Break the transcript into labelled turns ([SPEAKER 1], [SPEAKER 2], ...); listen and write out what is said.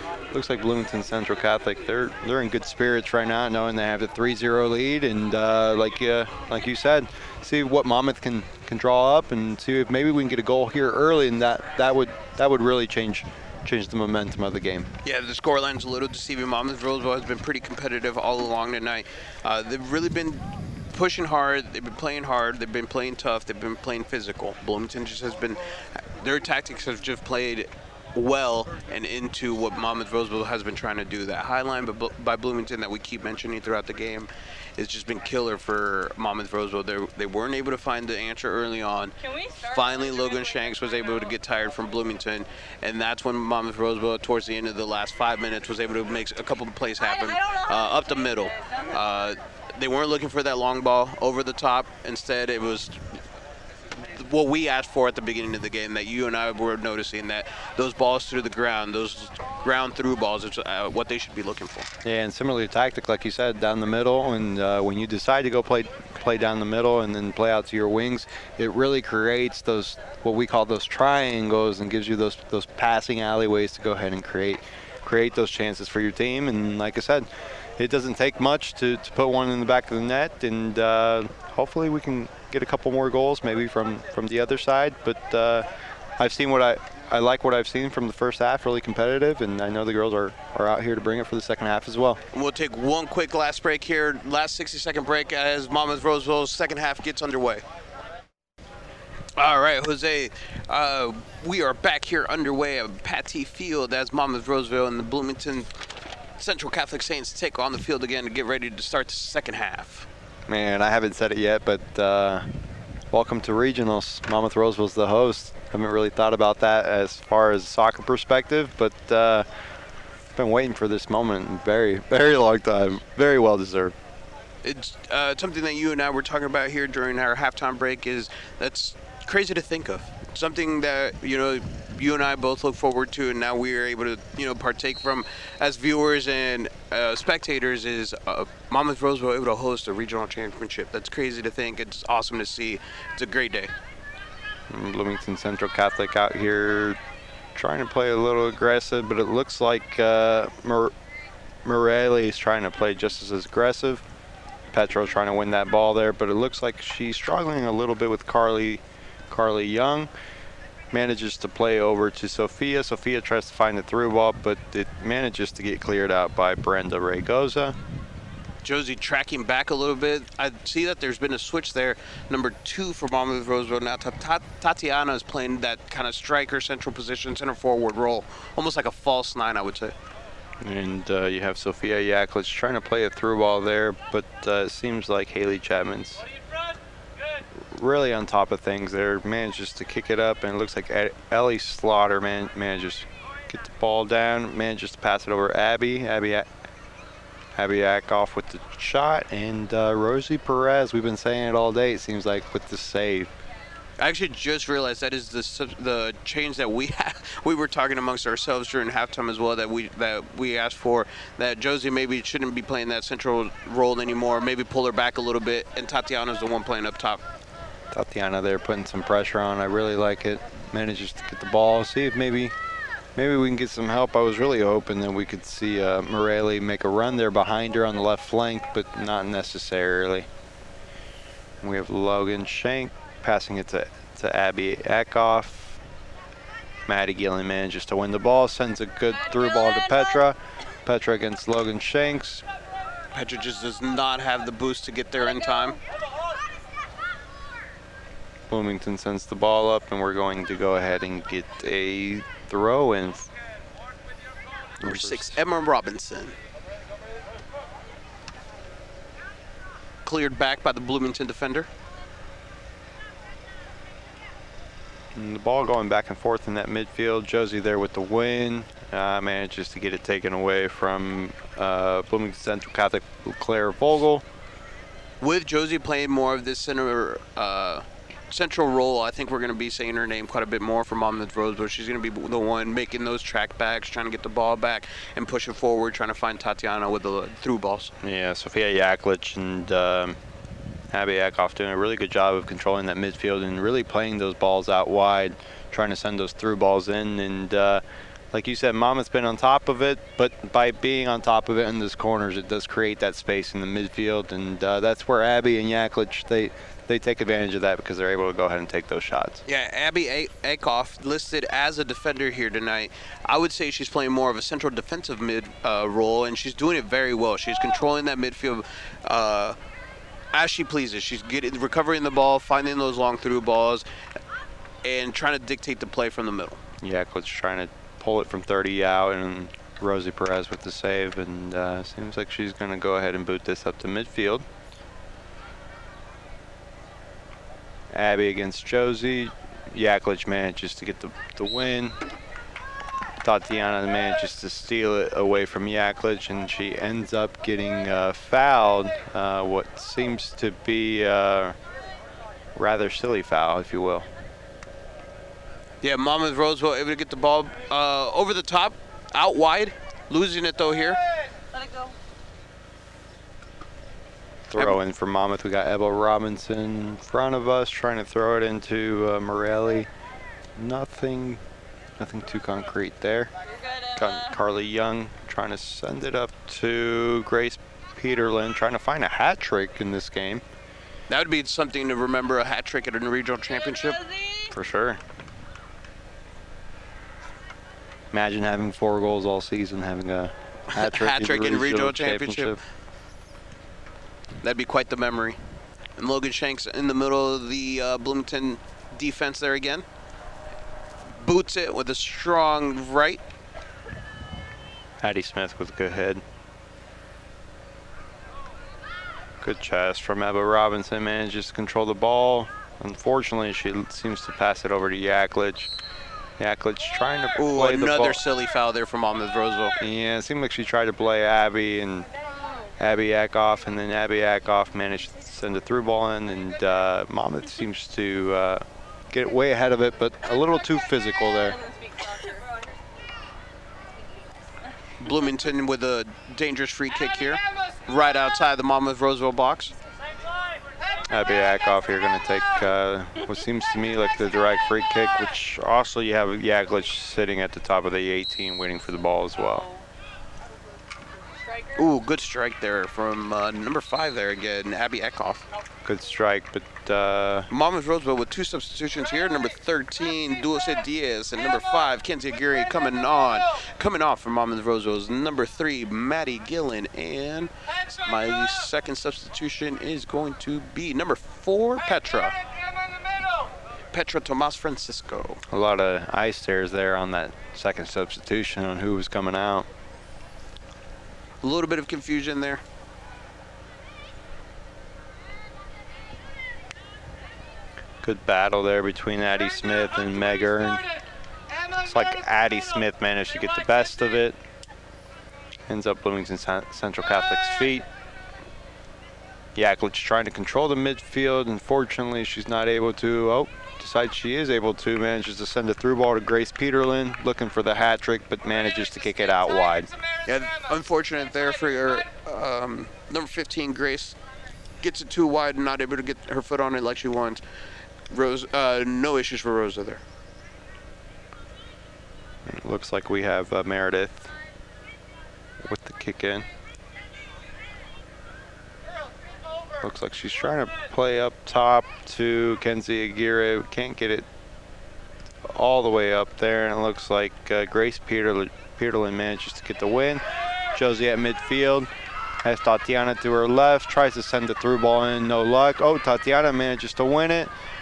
[SPEAKER 1] looks like Bloomington Central Catholic, they're they're in good spirits right now, knowing they have the 3-0 lead. And uh, like uh, like you said, see what Monmouth can can draw up and see if maybe we can get a goal here early, and that that would that would really change change the momentum of the game.
[SPEAKER 2] Yeah, the scoreline's a little deceiving. Monmouth Roseville has been pretty competitive all along tonight. Uh, they've really been pushing hard. They've been playing hard. They've been playing tough. They've been playing physical. Bloomington just has been, their tactics have just played well and into what Monmouth Roseville has been trying to do. That high line by Bloomington that we keep mentioning throughout the game has just been killer for Monmouth Roseville. They, they weren't able to find the answer early on. Finally, Logan Shanks was able to get tired from Bloomington, and that's when Monmouth Roseville, towards the end of the last five minutes, was able to make a couple of plays happen uh, up the middle. Uh, they weren't looking for that long ball over the top. Instead, it was what we asked for at the beginning of the game that you and I were noticing that those balls through the ground, those ground through balls, is uh, what they should be looking for.
[SPEAKER 1] Yeah, and similarly tactic, like you said, down the middle, and uh, when you decide to go play play down the middle and then play out to your wings, it really creates those what we call those triangles and gives you those those passing alleyways to go ahead and create create those chances for your team. And like I said, it doesn't take much to, to put one in the back of the net, and uh, hopefully we can get a couple more goals, maybe from from the other side. But uh, I've seen what I I like what I've seen from the first half, really competitive, and I know the girls are, are out here to bring it for the second half as well.
[SPEAKER 2] We'll take one quick last break here, last 60 second break as Monmouth Roseville's second half gets underway. All right, Jose, uh, we are back here underway at Pattee Field as Monmouth Roseville and the Bloomington Central Catholic Saints take on the field again to get ready to start the second half.
[SPEAKER 1] Man, I haven't said it yet, but uh, welcome to regionals. Monmouth Roseville's the host. Haven't really thought about that as far as soccer perspective, but uh, been waiting for this moment very, very long time. Very well deserved.
[SPEAKER 2] It's uh, something that you and I were talking about here during our halftime break. Is that's crazy to think of. Something that you know you and I both look forward to, and now we are able to, you know, partake from as viewers and uh, spectators. Is uh, Monmouth Roseville able to host a regional championship? That's crazy to think. It's awesome to see. It's a great day.
[SPEAKER 1] Bloomington Central Catholic out here trying to play a little aggressive, but it looks like uh, Morelli is trying to play just as aggressive. Petro's trying to win that ball there, but it looks like she's struggling a little bit with Carly, Carly Young manages to play over to Sophia. Sophia tries to find the through ball, but it manages to get cleared out by Brenda Raygoza.
[SPEAKER 2] Josie tracking back a little bit. I see that there's been a switch there. Number two for Monmouth Roseville. Now Ta- Ta- Tatiana is playing that kind of striker central position, center forward role, almost like a false nine, I would say.
[SPEAKER 1] And uh, you have Sophia Yaklich trying to play a through ball there, but uh, it seems like Haley Chapman's really on top of things there. Manages to kick it up, and it looks like Ellie Slaughter man- manages to get the ball down, manages to pass it over Abby. Abby, Abby Eckhoff with the shot, and uh, Rosie Perez. We've been saying it all day. It seems like with the save.
[SPEAKER 2] I actually just realized that is the the change that we we were talking amongst ourselves during halftime as well that we that we asked for that Josie maybe shouldn't be playing that central role anymore. Maybe pull her back a little bit, and Tatiana's the one playing up top.
[SPEAKER 1] Tatiana there putting some pressure on. I really like it. Manages to get the ball. See if maybe maybe we can get some help. I was really hoping that we could see uh, Morelli make a run there behind her on the left flank, but not necessarily. We have Logan Shank passing it to, to Abby Eckhoff. Maddie Gillen manages to win the ball, sends a good through ball to Petra. Petra against Logan Shanks.
[SPEAKER 2] Petra just does not have the boost to get there in time.
[SPEAKER 1] Bloomington sends the ball up, and we're going to go ahead and get a throw in.
[SPEAKER 2] Number six, Emma Robinson. Cleared back by the Bloomington defender.
[SPEAKER 1] And the ball going back and forth in that midfield. Josie there with the win. Uh, manages to get it taken away from uh, Bloomington Central Catholic Claire Vogel.
[SPEAKER 2] With Josie playing more of this center uh, central role, I think we're going to be saying her name quite a bit more for Monmouth Roseville. She's going to be the one making those track backs, trying to get the ball back and push it forward, trying to find Tatiana with the through balls.
[SPEAKER 1] Yeah, Sophia Yaklich and um, Abby Eckhoff doing a really good job of controlling that midfield and really playing those balls out wide, trying to send those through balls in. And uh, like you said, Mama's been on top of it, but by being on top of it in those corners, it does create that space in the midfield, and uh, that's where Abby and Yaklich they they take advantage of that because they're able to go ahead and take those shots.
[SPEAKER 2] Yeah, Abby A- Eckhoff listed as a defender here tonight. I would say she's playing more of a central defensive mid uh, role, and she's doing it very well. She's controlling that midfield uh, as she pleases. She's getting recovering the ball, finding those long through balls, and trying to dictate the play from the middle.
[SPEAKER 1] Yaklich trying to pull it from 30 out, and Rosie Perez with the save, and uh, seems like she's going to go ahead and boot this up to midfield. Abby against Josie. Yaklich manages to get the, the win. Tatiana manages to steal it away from Yaklich, and she ends up getting uh, fouled. Uh, what seems to be a rather silly foul, if you will.
[SPEAKER 2] Yeah, Monmouth Roseville able to get the ball uh, over the top, out wide, losing it though here.
[SPEAKER 3] Let it go.
[SPEAKER 1] Throw in for Monmouth. We got Ebba Robinson in front of us, trying to throw it into uh, Morelli. Nothing, nothing too concrete there. Got Carly Young trying to send it up to Grace Peterlin, trying to find a hat trick in this game
[SPEAKER 2] That would be something to remember a hat trick at a regional championship.
[SPEAKER 1] For sure. Imagine having four goals all season, having a hat trick,
[SPEAKER 2] Hat trick in regional championship. That'd be quite the memory. And Logan Shanks in the middle of the uh, Bloomington defense there again. Boots it with a strong right.
[SPEAKER 1] Hattie Smith with a good head. Good chest from Ebba Robinson. Manages to control the ball. Unfortunately, she seems to pass it over to Yaklich. Yaklich trying to
[SPEAKER 2] Ooh,
[SPEAKER 1] play the ball.
[SPEAKER 2] another silly foul there from Monmouth Roseville.
[SPEAKER 1] Yeah, it seemed like she tried to play Abby and Abby Eckhoff, and then Abby Eckhoff managed to send a through ball in, and uh, Monmouth seems to uh, get way ahead of it, but a little too physical there.
[SPEAKER 3] Doesn't speak soccer.
[SPEAKER 2] Bloomington with a dangerous free kick here, right outside the Monmouth Roseville box.
[SPEAKER 1] Abby Eckhoff here going to take uh, what seems to me like the direct free kick, which also you have Yaklich sitting at the top of the 18 waiting for the ball as well.
[SPEAKER 2] Ooh, good strike there from uh, number five there again, Abby Eckhoff.
[SPEAKER 1] Good strike, but uh,
[SPEAKER 2] Monmouth Roseville with two substitutions here. Number 13, Dulce Diaz, and number five, Kenzie Aguirre coming on. Coming off from Monmouth Roseville number three, Maddie Gillen. And my second substitution is going to be number four, Petra. Petra Tomas Francisco.
[SPEAKER 1] a lot of eye stares there on that second substitution on who was coming out.
[SPEAKER 2] A little bit of confusion there.
[SPEAKER 1] Good battle there between Addie Smith and Meg Ernst. It's like Addie Smith managed to get the best of it. Ends up Bloomington Central Catholic's feet. Yaklich trying to control the midfield. Unfortunately, she's not able to. Oh, decides she is able to. Manages to send a through ball to Grace Peterlin, looking for the hat trick, but manages to kick it out wide.
[SPEAKER 2] Yeah, unfortunate there for your um, number 15, Grace. Gets it too wide and not able to get her foot on it like she wants. Rose, uh, no issues for Rosa there.
[SPEAKER 1] It looks like we have uh, Meredith with the kick in. Looks like she's trying to play up top to Kenzie Aguirre. Can't get it all the way up there, and it looks like uh, Grace Peterlin, Peterlin manages to get the win. Josie at midfield has Tatiana to her left, tries to send the through ball in, no luck. Oh, Tatiana manages to win it.